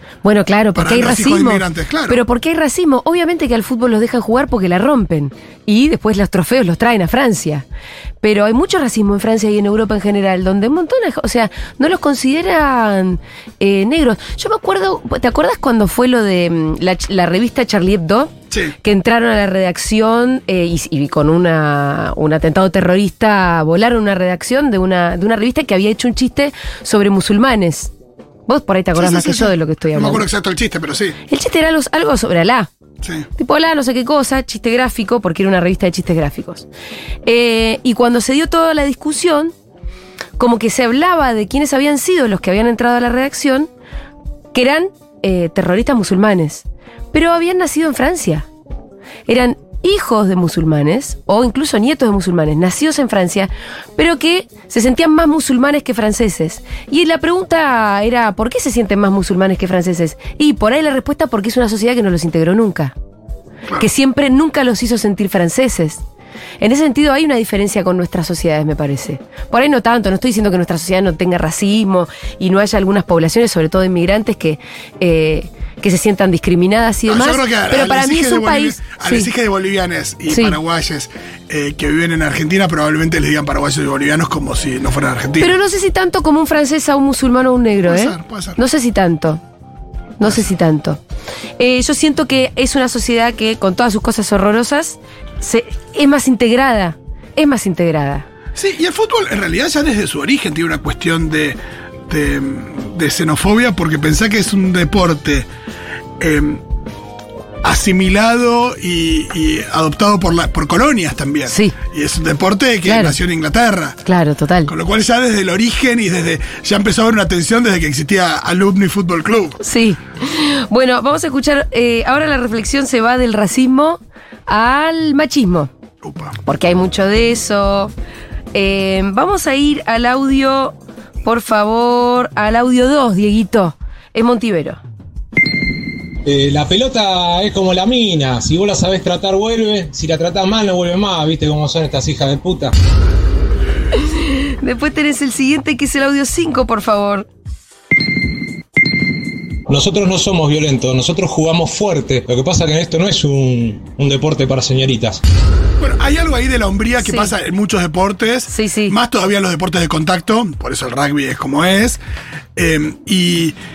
Bueno, claro, porque Para hay los hijos de racismo. inmigrantes, claro. Pero porque hay racismo, obviamente que al fútbol los dejan jugar porque la rompen. Y después los trofeos los traen a Francia. Pero hay mucho racismo en Francia y en Europa en general, donde un montón de- O sea, no los consideran eh, negros. Yo me acuerdo. ¿Te acuerdas cuando fue lo de mm, la, ch- la revista Charlie Hebdo? Sí. que entraron a la redacción eh, y, y con una, un atentado terrorista volaron una redacción de una, de una revista que había hecho un chiste sobre musulmanes. Vos por ahí te acordás Sí, sí, más sí, que sí. yo de lo que estoy No me hablando. acuerdo exacto el chiste, pero sí. El chiste era los- algo sobre Alá. sí. Tipo Alá, no sé qué cosa, chiste gráfico, porque era una revista de chistes gráficos. Eh, y cuando se dio toda la discusión, como que se hablaba de quiénes habían sido los que habían entrado a la redacción, que eran eh, terroristas musulmanes, pero habían nacido en Francia. Eran hijos de musulmanes o incluso nietos de musulmanes, nacidos en Francia, pero que se sentían más musulmanes que franceses. Y la pregunta era, ¿por qué se sienten más musulmanes que franceses? Y por ahí la respuesta, porque es una sociedad que no los integró nunca, que siempre nunca los hizo sentir franceses. En ese sentido hay una diferencia con nuestras sociedades, me parece. Por ahí no tanto, no estoy diciendo que nuestra sociedad no tenga racismo y no haya algunas poblaciones, sobre todo inmigrantes, que, eh, que se sientan discriminadas y No, Ah, yo demás. creo que a- pero a para los mí hijos es de un bolivi- país... A sí. los hijos de bolivianes y Sí. paraguayes eh, que viven en Argentina probablemente les digan paraguayos y bolivianos como si no fueran argentinos. Pero no sé si tanto como un francés a un musulmán o un negro, Puede ¿eh? ser, puede ser. No sé si tanto. No sé si tanto. Eh, yo siento que es una sociedad que, con todas sus cosas horrorosas, se, es más integrada. Es más integrada. Sí, y el fútbol en realidad ya desde su origen tiene una cuestión de, de, de xenofobia porque pensá que es un deporte eh, asimilado y, y adoptado por, la, por colonias también. Sí. Y es un deporte que Claro. nació en Inglaterra. Claro, total. Con lo cual ya desde el origen y desde ya empezó a haber una tensión desde que existía Alumni Fútbol Club. Sí. Bueno, vamos a escuchar. eh, ahora la reflexión se va del racismo al machismo. Upa. porque hay mucho de eso. Eh, vamos a ir al audio, por favor, al audio 2, Dieguito. Es Montivero. Eh, la pelota es como la mina, si vos la sabés tratar vuelve, si la tratás mal no vuelve más, viste cómo son estas hijas de puta. Después tenés el siguiente, que es el audio 5, por favor. Nosotros no somos violentos, nosotros jugamos fuerte, lo que pasa que esto no es un, un deporte para señoritas. Bueno, hay algo ahí de la hombría que Sí. pasa en muchos deportes. Sí, sí. Más todavía en los deportes de contacto, por eso el rugby es como es. Eh, y,